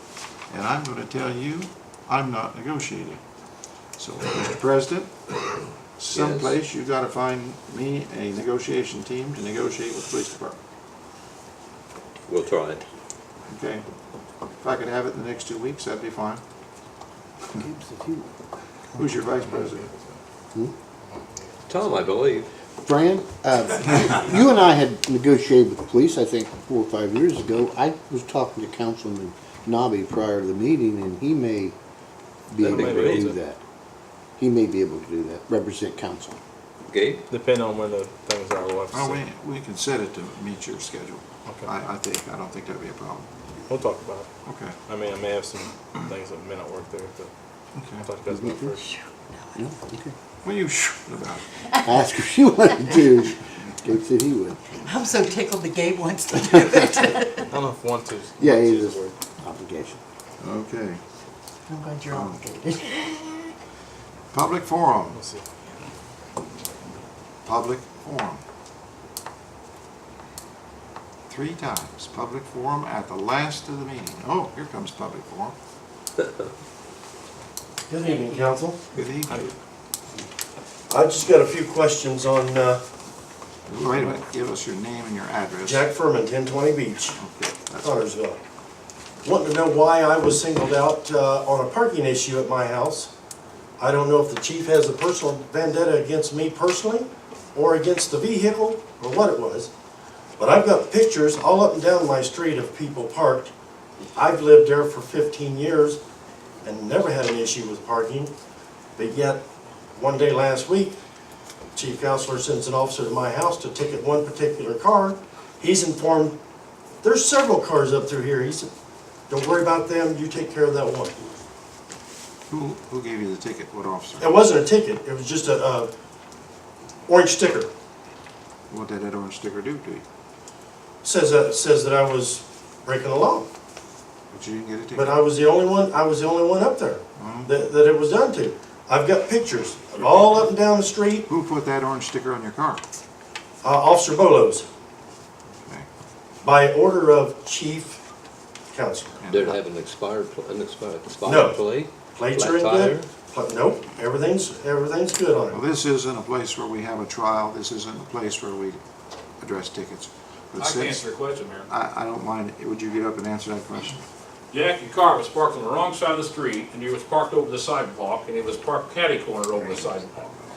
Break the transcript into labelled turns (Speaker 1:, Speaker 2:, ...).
Speaker 1: And I'm gonna tell you, I'm not negotiating. So, Mr. President, someplace you gotta find me a negotiation team to negotiate with the police department,
Speaker 2: We'll try it.
Speaker 1: okay? If I could have it in the next two weeks, that'd be fine. Who's your vice president?
Speaker 2: Tom, I believe.
Speaker 3: Fran, uh, you and I had negotiated with the police, I think, four or five years ago. I was talking to Councilman Nobby prior to the meeting, and he may be
Speaker 2: That'd
Speaker 3: able
Speaker 2: be
Speaker 3: to
Speaker 2: great.
Speaker 3: do that. He may be able to do that, represent council.
Speaker 2: Gabe?
Speaker 4: Depending on where the things are, we'll have to
Speaker 1: Well,
Speaker 4: see.
Speaker 1: Oh, we, we can set it to meet your schedule.
Speaker 4: Okay.
Speaker 1: I, I think, I don't think that'd be a problem.
Speaker 4: We'll talk about it.
Speaker 1: Okay,
Speaker 4: I mean, I may have some things that may not work there, but I'll
Speaker 1: okay.
Speaker 4: talk to you guys about it first.
Speaker 3: No, okay.
Speaker 1: What are you shooting about?
Speaker 3: Ask if she wanted to. Gabe said he would.
Speaker 5: I'm so tickled the Gabe wants to do it.
Speaker 4: I don't know if want to. is-
Speaker 3: Yeah,
Speaker 4: want to
Speaker 3: it
Speaker 4: is
Speaker 3: is
Speaker 4: the word.
Speaker 3: obligation.
Speaker 1: Okay.
Speaker 5: I'm glad you're
Speaker 6: Um,
Speaker 5: obligated.
Speaker 1: Public forum.
Speaker 4: Let's see.
Speaker 1: public forum. Three times, public forum at the last of the meeting. Oh, here comes public forum.
Speaker 6: Good evening, council.
Speaker 1: Good evening.
Speaker 6: I've just got a few questions on uh,
Speaker 1: Wait a minute, give us your name and your address.
Speaker 6: Jack Furman, 1020 Beach,
Speaker 1: Okay, that's-
Speaker 6: Connersville. Wanting to know why I was singled out uh, on a parking issue at my house. I don't know if the chief has a personal vendetta against me personally, or against the vehicle, or what it was, but I've got pictures all up and down my street of people parked. I've lived there for 15 years and never had an issue with parking, but yet, one day last week, chief counselor sends an officer to my house to ticket one particular car. He's informed, there's several cars up through here. He said, don't worry about them, you take care of that one.
Speaker 1: Who, who gave you the ticket? What officer?
Speaker 6: It wasn't a ticket, it was just a, uh, orange sticker.
Speaker 1: What did that orange sticker do to you?
Speaker 6: Says, that says that I was breaking the law.
Speaker 1: But you didn't get a ticket?
Speaker 6: But I was the only one, I was the only one up there
Speaker 7: Mm-hmm.
Speaker 6: that, that it was done to. I've got pictures of all up and down the street,
Speaker 1: Who put that orange sticker on your car?
Speaker 6: uh, Officer Bolos,
Speaker 1: Okay,
Speaker 6: by order of chief counselor.
Speaker 1: and- uh,
Speaker 2: Did it have an expired, pl- an expired,
Speaker 6: No.
Speaker 2: expired plea?
Speaker 6: Plates
Speaker 2: Flat
Speaker 6: are in
Speaker 2: tire?
Speaker 6: good? Pla- Nope, everything's, everything's good
Speaker 1: Well,
Speaker 6: on it.
Speaker 1: this isn't a place where we have a trial. This isn't a place where we address tickets. But
Speaker 7: I can
Speaker 1: since-
Speaker 7: answer your question, Mayor.
Speaker 1: I, I don't mind. Would you get up and answer that question?
Speaker 7: Jack, your car was parked on the wrong side of the street, and you was parked over the sidewalk, and it was parked catty-cornered over the sidewalk.